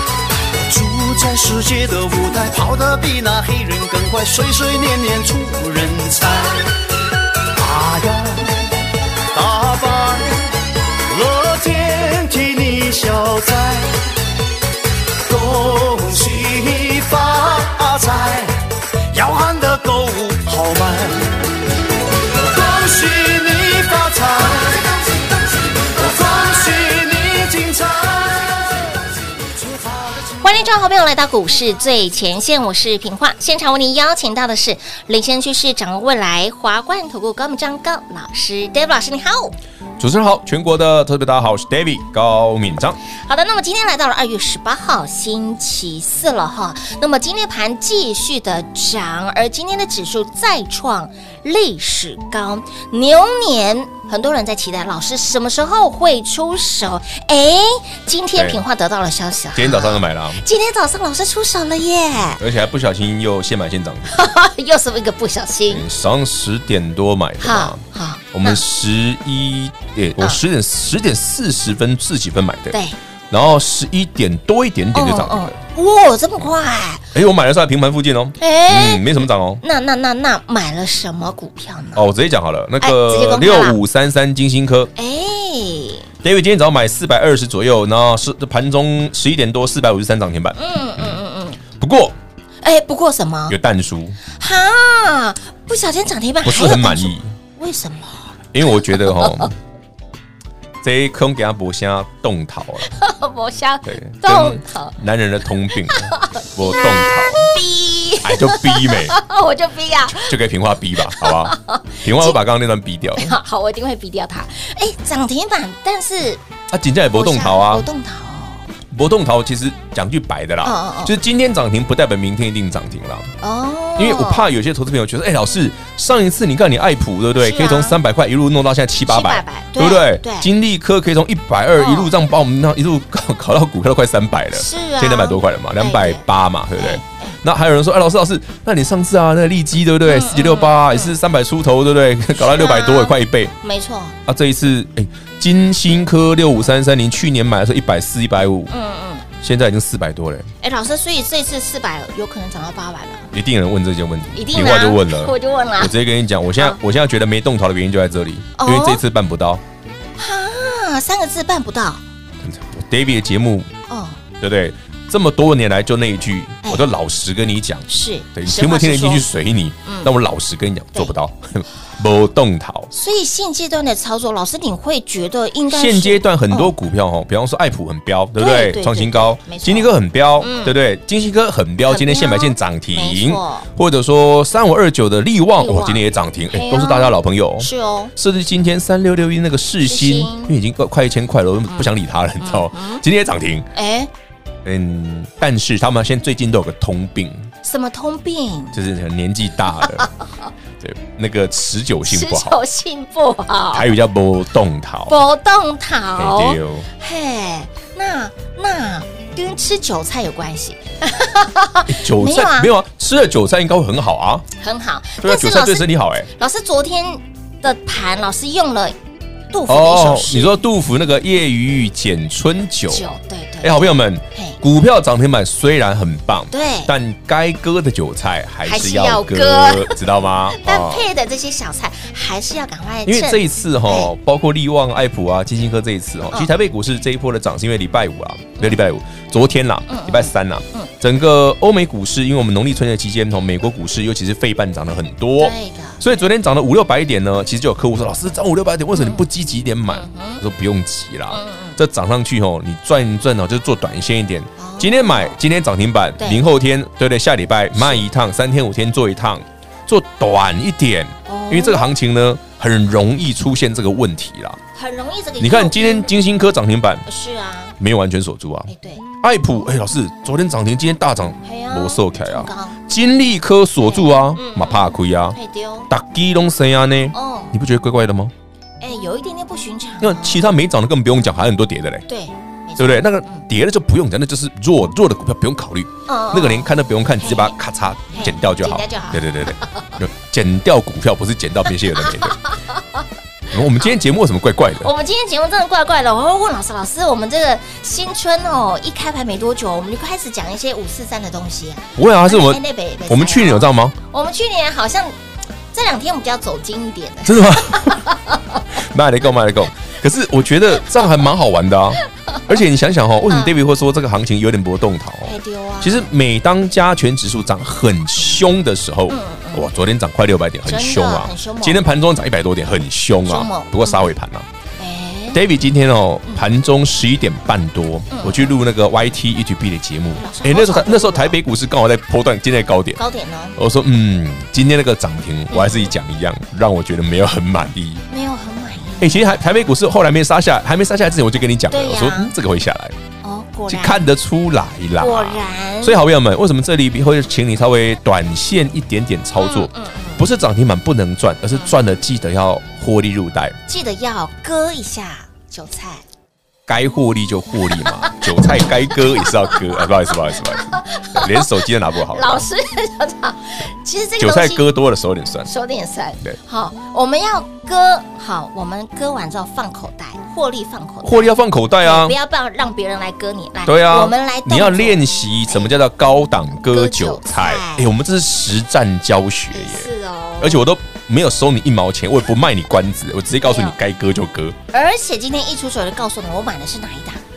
住在世界的舞台，跑得比那黑人更快，岁岁年年出人才。大摇大摆。乐天替你消灾，恭喜发财，要喊得够豪迈。恭喜你发财，我恭喜你精彩。最好的欢迎各位好朋友来到股市最前线，我是平化。现场为您邀请到的是领先趋势、掌握未来华冠投顾高明章高老师，David 老师，你好。主持人好，全国的投资者大家好，我是 David 高敏章。好的，那么今天来到了二月十八号星期四了哈，那么今天盘继续的涨，而今天的指数再创历史高，牛年很多人在期待老师什么时候会出手，哎，今天对平化得到了消息啊，今天早上就 买了啊、今天早上老师出手了耶，而且还不小心又现买现涨停。 又是一个不小心，嗯早上十点多买的嘛好，好，我们十一点，我嗯十点十点四十分四十几分买的，对，然后十一点多一点点就涨停了。哦哦哇，这么快，哎，我买的时候在平盘附近哦，哎、嗯，没什么涨哦。那那那那买了什么股票呢？哦，我直接讲好了，那哎直接个公开啦六五三三金星科哎、 ，David 今天早上买四百二十左右，然后是盘中十一点多四百五十三涨停板。嗯嗯嗯嗯。不过哎、不过什么有？蛋叔，啊哈，不小心涨停板，不是很满意，，为什么？因为我觉得哈， 这一空给他博虾动逃了， 我想 对，动头跟男人的通病， 我动逃，逼， 哎，就逼呗，我就逼啊呀、就给平花逼吧，好不好？平花我把刚刚那段逼掉了， 好，我一定会逼掉它。哎、涨停板，但是啊，紧接也博动逃我啊想我，动逃博动逃其实讲句白的嗯啦嗯嗯，就是今天涨停不代表明天一定涨停啦，哦，因为我怕有些投资朋友觉得，哎，老师，上一次你看你爱普对不对？是啊可以从三百块一路弄到现在七八百700，对不对对对？金利科可以从一百二嗯一路这样把我们那一路搞搞到股票都快三百了，是啊现在两百多块了嘛，两百八嘛，对不对哎？哎那还有人说，哎，老师老师，那你上次啊，那个利基对嗯不对？四九六八也是三百出头，对不啊对？搞到六百多，也快一倍没错，啊！这一次，哎，金星科六五三三零去年买的时候一百四、一百五，嗯嗯，现在已经四百多了。哎，老师，所以这次四百有可能涨到八百了，一定有人问这些问题，一定啊电啦话就问了。 我就问了 我直接跟你讲，我现在好我现在觉得没动摇的原因就在这里，哦因为这次办不到。啊，三个字办不到 David 的节目，哦，对不对？这么多年来就那一句，哎我都老实跟你讲，是，对，你实听不话听得实说进去随你嗯，但我老实跟你讲，对做不到， 没动摇。所以现阶段的操作，老师你会觉得应该是现阶段很多股票哦，比方说爱普很飙，对对不对对？对创新高对没，错金立科很飙，嗯对不对？金星科很飙，很今天现买飙线涨没停错，或者说三五二九的利旺，力旺哇，今天也涨停，哎哎，呀都是大家老朋友哦。是哦，甚至今天三六六一那个世世新新，因为已经快快一千块了，我不想理它了，你知道吗？今天也涨停，哎，嗯，但是他们现在最近都有个通病，什么通病？就是年纪大了，对，那个持久性不好，久性不好，台语叫波动桃，不动嘿桃，对哦嘿，那那跟吃韭菜有关系，韭没有啊菜没有啊，吃了韭菜应该会很好啊，很好。对啊，韭菜老对身师体好哎。老师昨天的盘，老师用了杜甫的一首哦，诗，你说杜甫那个夜雨剪春酒，酒，对对哎，好朋友们嘿，股票涨停板虽然很棒，对，但该割的韭菜还还是是要要割？割，知道吗 但哦配的这些小菜还是要赶快趁，因为这一次哈，包括力旺、爱普啊、金星科这一次哈，嗯其实台北股市这一波的涨是因为礼拜五啊，没有礼拜五，昨天啦嗯，礼拜三啦嗯，整个欧美股市，因为我们农历春节期间，从美国股市尤其是费半涨了很多。对的，所以昨天涨了五六百点呢，其实就有客户嗯说：“老师涨五六百点，为什么你不积极一点买？”我说：“不用急啦，嗯这涨上去哦，你赚一赚哦，就做短线一点。哦今天买，今天涨停板对，明后天对不对？下礼拜卖一趟，三天五天做一趟，做短一点。”哦因为这个行情呢，很容易出现这个问题啦。很容易这个。你看今天金星科涨停板是啊，没有完全锁住啊哎，对，爱普哎、老师昨天涨停，今天大涨哎呀，罗寿凯中啊，高金利科锁住啊嗯，马怕亏啊，太丢打基隆谁啊呢？哦，你不觉得怪怪的吗？哎，有一点点不寻常啊。那其他没涨的更不用讲，还有很多跌的嘞，对，没对错不对？那个嗯跌的就不用讲，那就是弱弱的股票不用考虑，嗯那个连看都不用看，直接把它咔嚓嘿剪掉就好剪掉就好。对对对对，剪掉股票不是剪掉别些有的没的。嗯我们今天节目为什么怪怪的？我们今天节目真的怪怪的，我会问老师，老师，我们这个新春哦，一开盘没多久，我们就开始讲一些五四三的东西啊。不会啊，是我哎们那北北我们去年有这样，样吗？我们去年好像这两天我们比较走精一点的，真的吗？ 卖了够，卖了够。可是我觉得这样还蛮好玩的啊！而且你想想哦，为什么嗯 David 会说这个行情有点波动逃、哦？太丢啊！其实每当加权指数涨很凶的时候，哇，昨天涨快六百点，很嗯凶真的啊很凶！哦嗯猛今天盘中涨一百多点，很凶凶猛啊！不过杀尾盘啊。哎， David 今天哦，盘中十一点半多，我去录那个 YT ETB 的节目嗯老师。哎，那时好候早那时候台北股市刚好在波段今天的高点，高点哦呢我说，嗯，今天那个涨停，我还是讲一样，嗯让我觉得没有很满意。没有很满意哎、其实台台北股市后来没杀下来，还没杀下来之前，我就跟你讲了，对呀我说、嗯、这个会下来，哦，果就然看得出来啦。果然，所以以，好朋友们，为什么这里会请你稍微短线一点点操作？嗯嗯，不是涨停板不能赚，而是赚了记得要获利入袋，记得要割一下韭菜。该获利就获 利嘛，韭菜该割也是要割。啊，不好意思，不好意思，不好意思，连手机都拿不好。 老师，校长，其实这韭个东菜西割多了手有点酸。手点酸。对，好，我们要割好，我们割完之后放口袋，获利放口袋。获利要放口袋啊不，要不要让别人来割你，来，对啊，我们来，你要练习什么叫做高档割割韭菜韭菜？哎、我们这是实战教学耶，是哦，而且我都没有收你一毛钱，我也不卖你关子，我直接告诉你没有该割就割。而且今天一出手就告诉你我买的是哪一档，